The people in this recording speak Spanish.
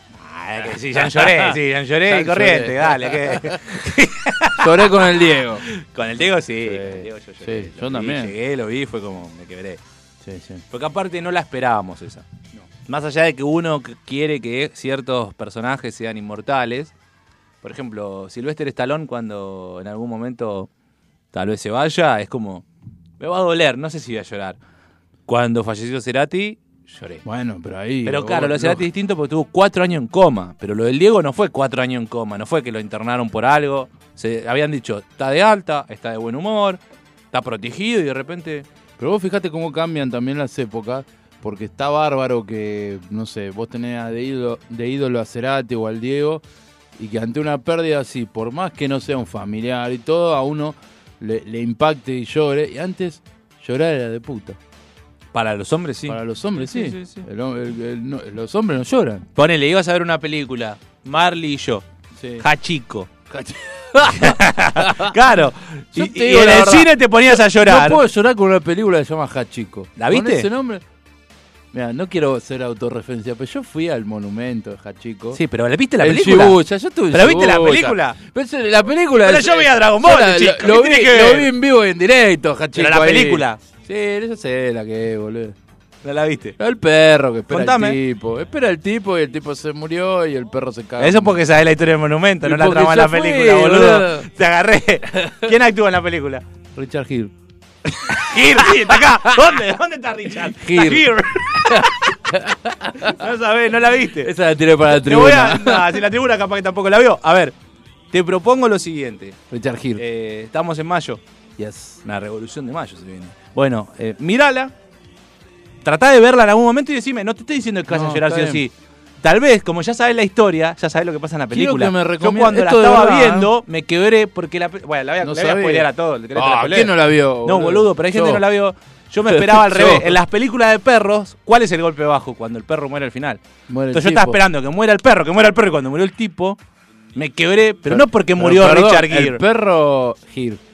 Ah, que sí, ya lloré, sí, ya lloré Ya y corriente, lloré. dale. que- Lloré con el Diego. Con el Diego sí. Sí. con el Diego yo Sí, lloré. yo vi, también. Llegué, lo vi, fue como me quebré. Sí, sí. Porque aparte no la esperábamos esa. Más allá de que uno c- quiere que ciertos personajes sean inmortales. Por ejemplo, Sylvester Stallone cuando en algún momento tal vez se vaya, es como, me va a doler, no sé si voy a llorar. Cuando falleció Cerati, lloré. Bueno, pero ahí. Pero claro, vos- lo de Cerati es distinto porque tuvo cuatro años en coma. Pero lo del Diego no fue cuatro años en coma, no fue que lo internaron por algo. Se habían dicho, está de alta, está de buen humor, está protegido y de repente. Pero vos fijate cómo cambian también las épocas, porque está bárbaro que, no sé, vos tenés a de ídolo, de ídolo a Cerati o al Diego, y que ante una pérdida así, por más que no sea un familiar y todo, a uno le, le impacte y llore. Y antes llorar era de puta. Para los hombres sí. Para los hombres sí. Sí, sí, sí. El hom- el- el- no- los hombres no lloran. Ponele, ibas a ver una película, Marley y yo, Sí. Hachico. claro. Yo y te y digo en la el verdad. cine te ponías a llorar. No puedo llorar con una película que se llama Hachico. ¿La viste? Con ese nombre. Mira, no quiero ser autorreferencia, pero yo fui al monumento de Hachico. sí, pero ¿le viste la En película? Shibuya, yo estuve en ¿Pero viste la Shibuya. película? Pero es- la película. Pero es- yo vi a Dragon yo Ball, la- chico, Lo, lo ¿qué vi, tiene que ver? lo vi en vivo y en directo, Hachico. Pero la ahí. película. Sí, esa sé la que es, boludo. No la viste. El perro que espera Contame. al tipo. Espera el tipo y el tipo se murió y el perro se caga. Eso porque sabés la historia del monumento, Y no la porque trama de la ya fue, película, boludo. boludo. Te agarré. ¿Quién actúa en la película? Richard Hill. Gir, sí, está acá. ¿Dónde? ¿Dónde está Richard? Está Gir. here. no sabés, no la viste. Esa la tiré para la Te voy a- tribuna. no, si la tribuna capaz que tampoco la vio. A ver, te propongo lo siguiente. Richard Hill. Eh, estamos en mayo. yes. Una revolución de mayo se viene. Bueno, eh, mírala. Tratá de verla en algún momento y decime, no te estoy diciendo que vas No, a llorar sí está o bien. sí. Tal vez, como ya sabes la historia, ya sabes lo que pasa en la Quiero película. que me Yo recomiendas- cuando la esto de estaba verdad, ¿eh? viendo, me quebré porque la. pe- Bueno, la voy a, la No voy a sabía. spoilear a todos. ¿querés que te la Ah, spoilee? ¿Quién no la vio? No, boludo, pero hay gente Yo. que no la vio. Yo me esperaba al revés. Yo. En las películas de perros, ¿cuál es el golpe bajo? Cuando el perro muere al final. Muere el Entonces yo estaba tipo. esperando que muera el perro, que muera el perro. Y cuando murió el tipo, me quebré, pero, no porque Pero murió perdón, Richard El Gere. perro Gir.